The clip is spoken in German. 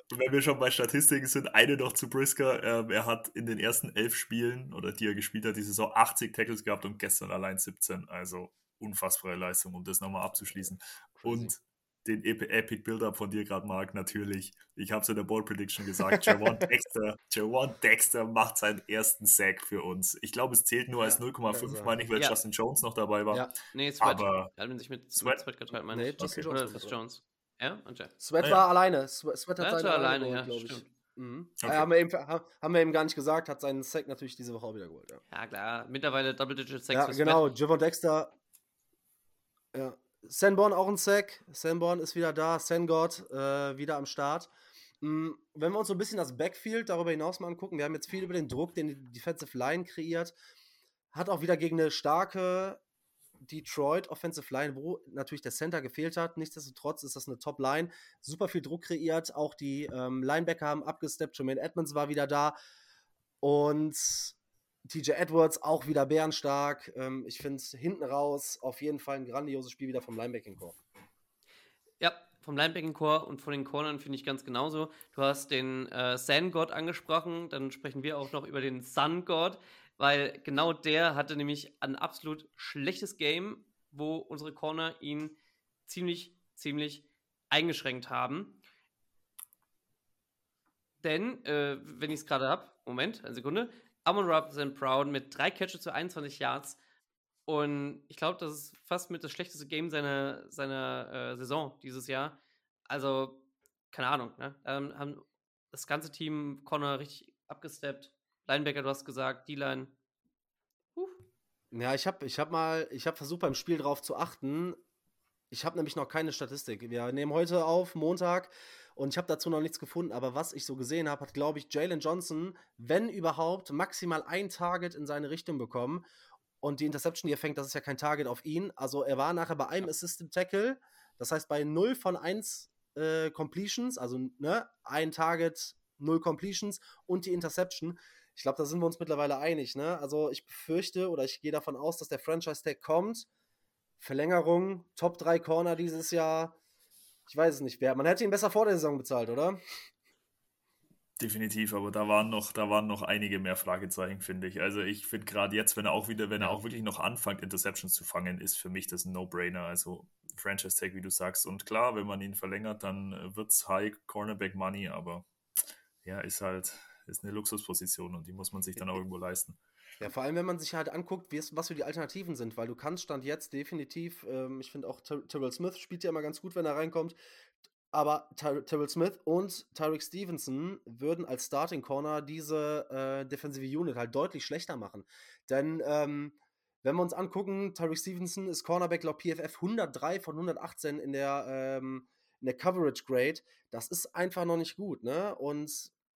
Und wenn wir schon bei Statistiken sind, eine noch zu Brisker. Ähm, er hat in den ersten elf Spielen, oder die er gespielt hat, die Saison 80 Tackles gehabt und gestern allein 17. Also unfassbare Leistung, um das nochmal abzuschließen. Und den Epic Build-Up von dir gerade, Marc, natürlich. Ich habe es in der Board Prediction gesagt. Javon Dexter, Javon Dexter macht seinen ersten Sack für uns. Ich glaube, es zählt nur ja, als 0,5, also, meine ich, weil ja. Justin Jones noch dabei war. Ja. Nee, Sweat. Aber er hat sich mit Sweat, Sweat geteilt, meine nee, ich. Justin okay. Jones. Oder Jones. Ja? Okay. Sweat ah, war alleine. Sweat, Sweat hat ja, seine alleine, alleine glaube ich. Mhm. Okay. haben, wir eben, haben wir eben gar nicht gesagt, hat seinen Sack natürlich diese Woche auch wieder geholt. Ja, ja klar, mittlerweile Double-Digit Sacks. Ja, genau, Javon Dexter. Ja, Sanborn auch ein Sack. Sanborn ist wieder da. Sangod äh, wieder am Start. Mhm. Wenn wir uns so ein bisschen das Backfield darüber hinaus mal angucken, wir haben jetzt viel über den Druck, den die Defensive Line kreiert. Hat auch wieder gegen eine starke Detroit Offensive Line, wo natürlich der Center gefehlt hat. Nichtsdestotrotz ist das eine Top Line. Super viel Druck kreiert. Auch die ähm, Linebacker haben abgesteppt. Jermaine Edmonds war wieder da. Und TJ Edwards auch wieder bärenstark. Ähm, ich finde es hinten raus auf jeden Fall ein grandioses Spiel wieder vom Linebacking-Core. Ja, vom Linebacking-Core und von den Cornern finde ich ganz genauso. Du hast den äh, Sun-God angesprochen, dann sprechen wir auch noch über den Sun-God, weil genau der hatte nämlich ein absolut schlechtes Game, wo unsere Corner ihn ziemlich, ziemlich eingeschränkt haben. Denn, äh, wenn ich es gerade habe, Moment, eine Sekunde. Amon Robinson Brown mit drei Catches zu 21 Yards. Und ich glaube, das ist fast mit das schlechteste Game seiner, seiner äh, Saison dieses Jahr. Also, keine Ahnung, ne? Ähm, haben das ganze Team Connor richtig abgesteppt. Linebacker, du hast gesagt, D-Line. Ja, ich habe ich hab mal, ich habe versucht beim Spiel drauf zu achten. Ich habe nämlich noch keine Statistik. Wir nehmen heute auf, Montag, und ich habe dazu noch nichts gefunden. Aber was ich so gesehen habe, hat, glaube ich, Jalen Johnson, wenn überhaupt, maximal ein Target in seine Richtung bekommen. Und die Interception, die er fängt, das ist ja kein Target auf ihn. Also er war nachher bei einem Assistant Tackle, das heißt bei 0 von 1 äh, Completions, also ne, ein Target, 0 Completions und die Interception. Ich glaube, da sind wir uns mittlerweile einig. Ne? Also ich befürchte oder ich gehe davon aus, dass der Franchise-Tag kommt. Verlängerung, Top 3 Corner dieses Jahr. Ich weiß es nicht wer. Man hätte ihn besser vor der Saison bezahlt, oder? Definitiv, aber da waren noch, da waren noch einige mehr Fragezeichen, finde ich. Also ich finde gerade jetzt, wenn er auch wieder, wenn er auch wirklich noch anfängt, Interceptions zu fangen, ist für mich das ein No-Brainer. Also Franchise Tag, wie du sagst. Und klar, wenn man ihn verlängert, dann wird es High Cornerback Money, aber ja, ist halt, ist eine Luxusposition und die muss man sich dann auch irgendwo leisten. Ja, vor allem, wenn man sich halt anguckt, was für die Alternativen sind, weil du kannst Stand jetzt definitiv, ähm, ich finde auch Terrell Smith spielt ja immer ganz gut, wenn er reinkommt, aber Ty Terrell Smith und Tyreek Stevenson würden als Starting Corner diese äh, Defensive Unit halt deutlich schlechter machen. Denn ähm, wenn wir uns angucken, Tyreek Stevenson ist Cornerback laut PFF 103 von 118 in der, ähm, in der Coverage Grade. Das ist einfach noch nicht gut, ne? Und